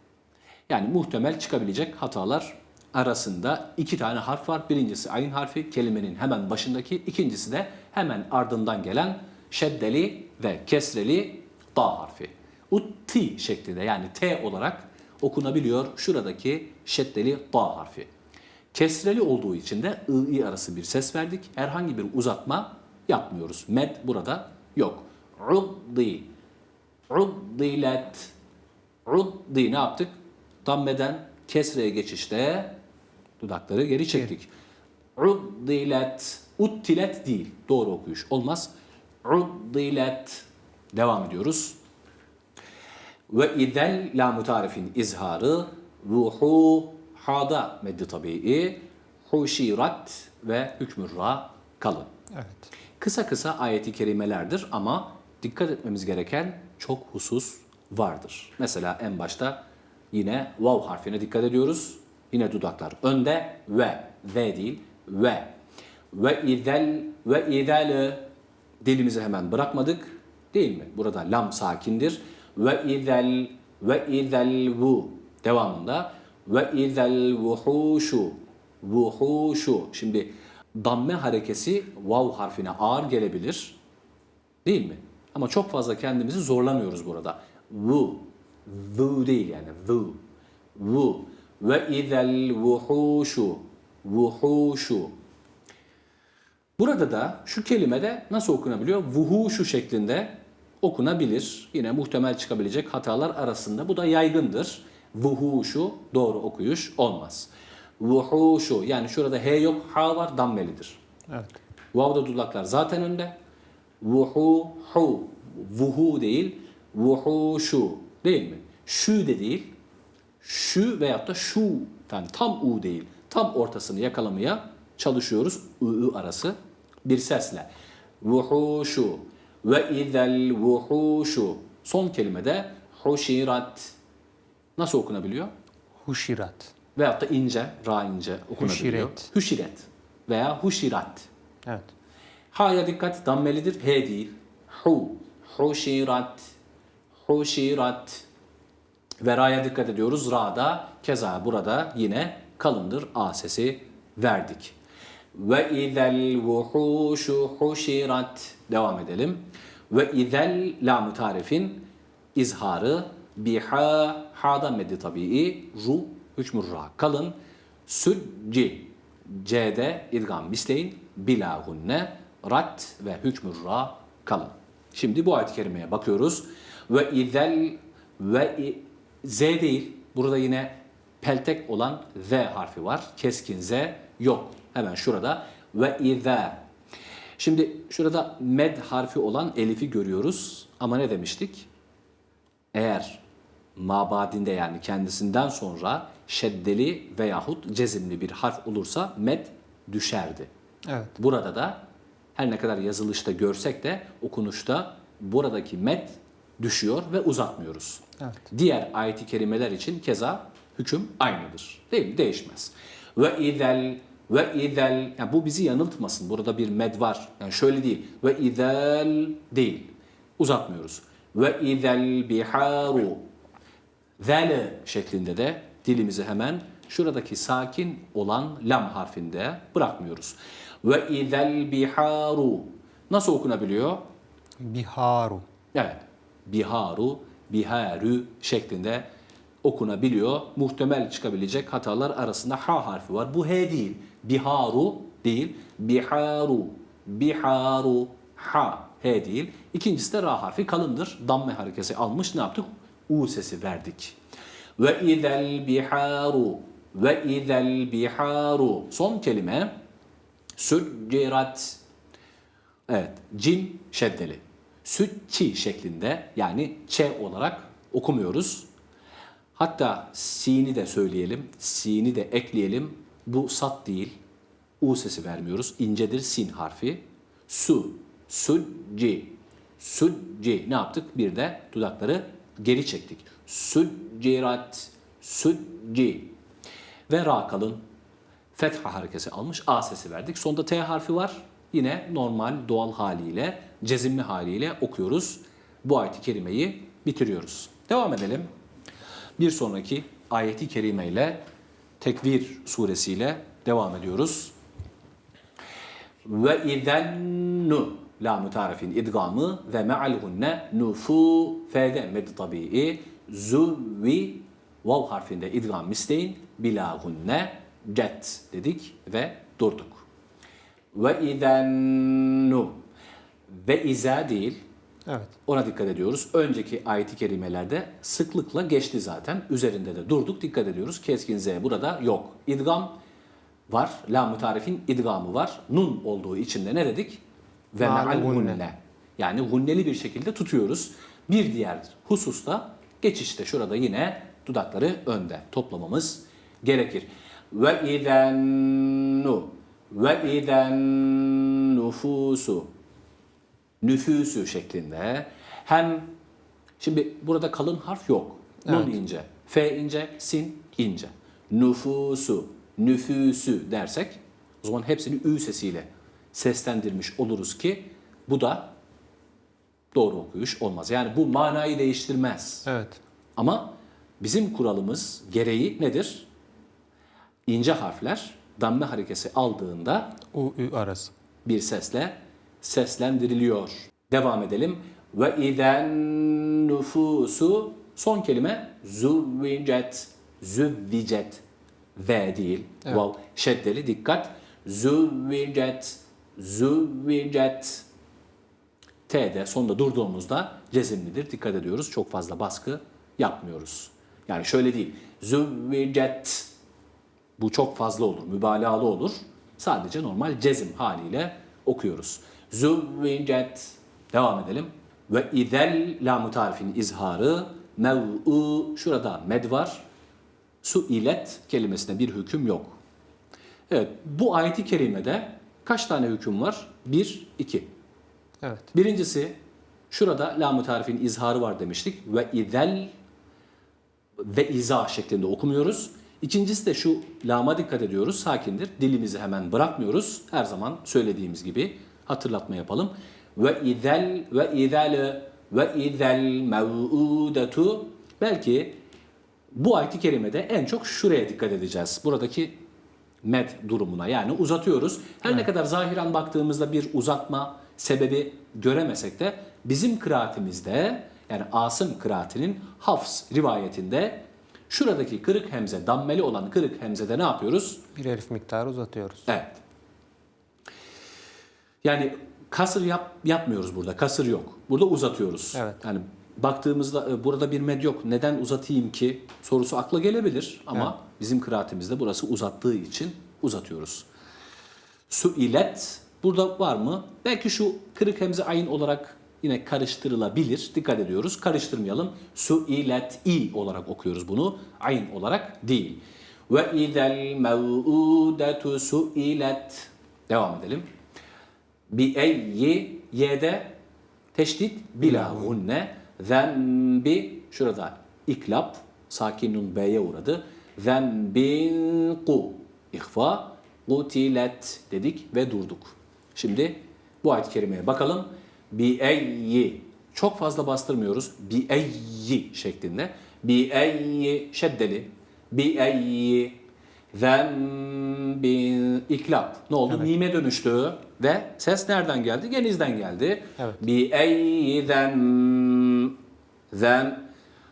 Yani muhtemel çıkabilecek hatalar arasında iki tane harf var. Birincisi ayn harfi kelimenin hemen başındaki, ikincisi de hemen ardından gelen şeddeli ve kesreli da harfi. Utti şeklinde yani T olarak okunabiliyor şuradaki şeddeli da harfi. Kesreli olduğu için de ı arası bir ses verdik. Herhangi bir uzatma yapmıyoruz. Med burada yok. Uddi, uddilet, uddi ne yaptık? Dammeden kesreye geçişte dudakları geri çektik. Uddilet, uttilet değil. Doğru okuyuş olmaz. Uddilet. Devam ediyoruz. Ve izel la mutarifin izharı vuhu hada meddi tabii huşirat ve hükmür ra kalın. Evet. Kısa kısa ayeti kerimelerdir ama dikkat etmemiz gereken çok husus vardır. Mesela en başta yine vav harfine dikkat ediyoruz. Yine dudaklar önde ve ve değil ve ve izel ve izel dilimizi hemen bırakmadık değil mi? Burada lam sakindir. Ve izel ve izel vu devamında ve izel vuhuşu vuhuşu şimdi damme harekesi vav harfine ağır gelebilir. Değil mi? Ama çok fazla kendimizi zorlamıyoruz burada. Vu. Vu değil yani. Vu. Vu. Ve izel vuhuşu. Vuhuşu. Burada da şu kelimede nasıl okunabiliyor? Vuhuşu şeklinde okunabilir. Yine muhtemel çıkabilecek hatalar arasında. Bu da yaygındır. Vuhuşu doğru okuyuş olmaz. Vuhuşu yani şurada H yok, H var, dammelidir. Evet. Vav'da dudaklar zaten önde. Vuhu hu. vuhu değil, vuhuşu değil mi? Şu de değil, şu veyahut da şu yani tam u değil, tam ortasını yakalamaya çalışıyoruz ı arası bir sesle. Vuhuşu ve izel vuhuşu. Son kelimede huşirat. Nasıl okunabiliyor? Huşirat. Veyahut da ince, ra ince okunabiliyor. Hüşiret. Hüşiret veya huşirat. Evet. Ha'ya dikkat dammelidir. H değil. Hu. Huşirat. Huşirat. Ve ra'ya dikkat ediyoruz. Ra'da keza burada yine kalındır. A sesi verdik. Ve izel vuhuşu huşirat. Devam edelim. Ve izel lam tarifin izharı biha ha'da meddi tabii ru hükmü ra kalın sücci c'de idgam misleyin bila gunne rat ve hükmü ra kalın. Şimdi bu ayet-i kerimeye bakıyoruz. Ve izel ve i- z değil. Burada yine peltek olan z harfi var. Keskin z yok. Hemen şurada ve ize. Şimdi şurada med harfi olan elifi görüyoruz. Ama ne demiştik? Eğer mabadinde yani kendisinden sonra şeddeli veyahut cezimli bir harf olursa med düşerdi. Evet. Burada da her ne kadar yazılışta görsek de okunuşta buradaki med düşüyor ve uzatmıyoruz. Evet. Diğer ayet-i kerimeler için keza hüküm aynıdır. Değil mi? Değişmez. Ve izel ve izel yani bu bizi yanıltmasın. Burada bir med var. Yani şöyle değil. Ve izel değil. Uzatmıyoruz. Ve izel biharu Zele şeklinde de dilimizi hemen şuradaki sakin olan lam harfinde bırakmıyoruz. Ve izel biharu nasıl okunabiliyor? Biharu. Evet. Biharu, biharu şeklinde okunabiliyor. Muhtemel çıkabilecek hatalar arasında ha harfi var. Bu he değil. Biharu değil. Biharu, biharu, ha he değil. İkincisi de ra harfi kalındır. Damme harekesi almış. Ne yaptık? U sesi verdik. Ve izel biharu ve izel biharu. Son kelime süccirat. Evet, cim şeddeli. Sütçi şeklinde yani ç olarak okumuyoruz. Hatta sini de söyleyelim, sini de ekleyelim. Bu sat değil, u sesi vermiyoruz. İncedir sin harfi. Su, succi, succi. Ne yaptık? Bir de dudakları geri çektik. Succirat, succi. Ve ra kalın fetha harekesi almış. A sesi verdik. Sonda T harfi var. Yine normal doğal haliyle, cezimli haliyle okuyoruz. Bu ayeti kerimeyi bitiriyoruz. Devam edelim. Bir sonraki ayeti kerimeyle Tekvir suresiyle devam ediyoruz. Ve izennu la mutarifin idgamı ve me'alhunne nufu fede med tabii zuvvi vav harfinde idgam misleyin bilahunne cet dedik ve durduk. Ve izennu ve iza değil Evet. ona dikkat ediyoruz. Önceki ayeti kerimelerde sıklıkla geçti zaten. Üzerinde de durduk. Dikkat ediyoruz. Keskin Z burada yok. İdgam var. La mutarifin idgamı var. Nun olduğu için de ne dedik? Ve me'al gunne. Yani gunneli bir şekilde tutuyoruz. Bir diğer hususta geçişte şurada yine dudakları önde toplamamız gerekir. Ve izennu ve izen nufusu nüfusu şeklinde hem şimdi burada kalın harf yok. Nun Evet. ince, f ince, sin ince. Nüfusu, nüfusu dersek o zaman hepsini ü sesiyle seslendirmiş oluruz ki bu da doğru okuyuş olmaz. Yani bu manayı değiştirmez. Evet. Ama bizim kuralımız gereği nedir? İnce harfler damme harekesi aldığında U ü arası. bir sesle seslendiriliyor. Devam edelim. Ve izen nüfusu son kelime züvvicet. Züvvicet. V değil. Evet. Vav şeddeli dikkat. Züvvicet. Züvvicet. T'de sonunda durduğumuzda cezimlidir. Dikkat ediyoruz. Çok fazla baskı yapmıyoruz. Yani şöyle değil. Züvvicet. Bu çok fazla olur, mübalağalı olur. Sadece normal cezim haliyle okuyoruz. Züvvicet. Devam edelim. Ve izel lamu tarifin izharı mev'u şurada med var. Su ilet kelimesine bir hüküm yok. Evet bu ayeti kerimede kaç tane hüküm var? Bir, iki. Evet. Birincisi şurada lamu tarifin izharı var demiştik. Ve izel ve iza şeklinde okumuyoruz. İkincisi de şu lama dikkat ediyoruz. Sakindir. Dilimizi hemen bırakmıyoruz. Her zaman söylediğimiz gibi hatırlatma yapalım. Ve izel ve izel ve izel mev'udetu belki bu ayet-i kerimede en çok şuraya dikkat edeceğiz. Buradaki med durumuna yani uzatıyoruz. Her ne kadar zahiren baktığımızda bir uzatma sebebi göremesek de bizim kıraatimizde yani Asım kıraatinin Hafs rivayetinde şuradaki kırık hemze, dammeli olan kırık hemzede ne yapıyoruz? Bir elif miktarı uzatıyoruz. Evet. Yani kasır yap, yapmıyoruz burada. Kasır yok. Burada uzatıyoruz. Evet. Yani baktığımızda e, burada bir med yok. Neden uzatayım ki sorusu akla gelebilir ama bizim kıraatimizde burası uzattığı için uzatıyoruz. Suilet burada var mı? Belki şu kırık hemze ayin olarak yine karıştırılabilir. Dikkat ediyoruz. Karıştırmayalım. Suilet i olarak okuyoruz bunu. Ayn olarak değil. Ve izel mev'udetu suilet. Devam edelim. Bi eyyi yede teşdit bila gunne zembi şurada iklap sakinun b'ye uğradı. Zembin ku ihfa kutilet dedik ve durduk. Şimdi bu ayet-i kerimeye bakalım. Bi eyyi çok fazla bastırmıyoruz. Bi eyyi şeklinde. Bi eyyi şeddeli. Bi eyyi zembin iklap. Ne oldu? Mime dönüştü ve ses nereden geldi? Genizden geldi. Evet. Bi eyyi zem zem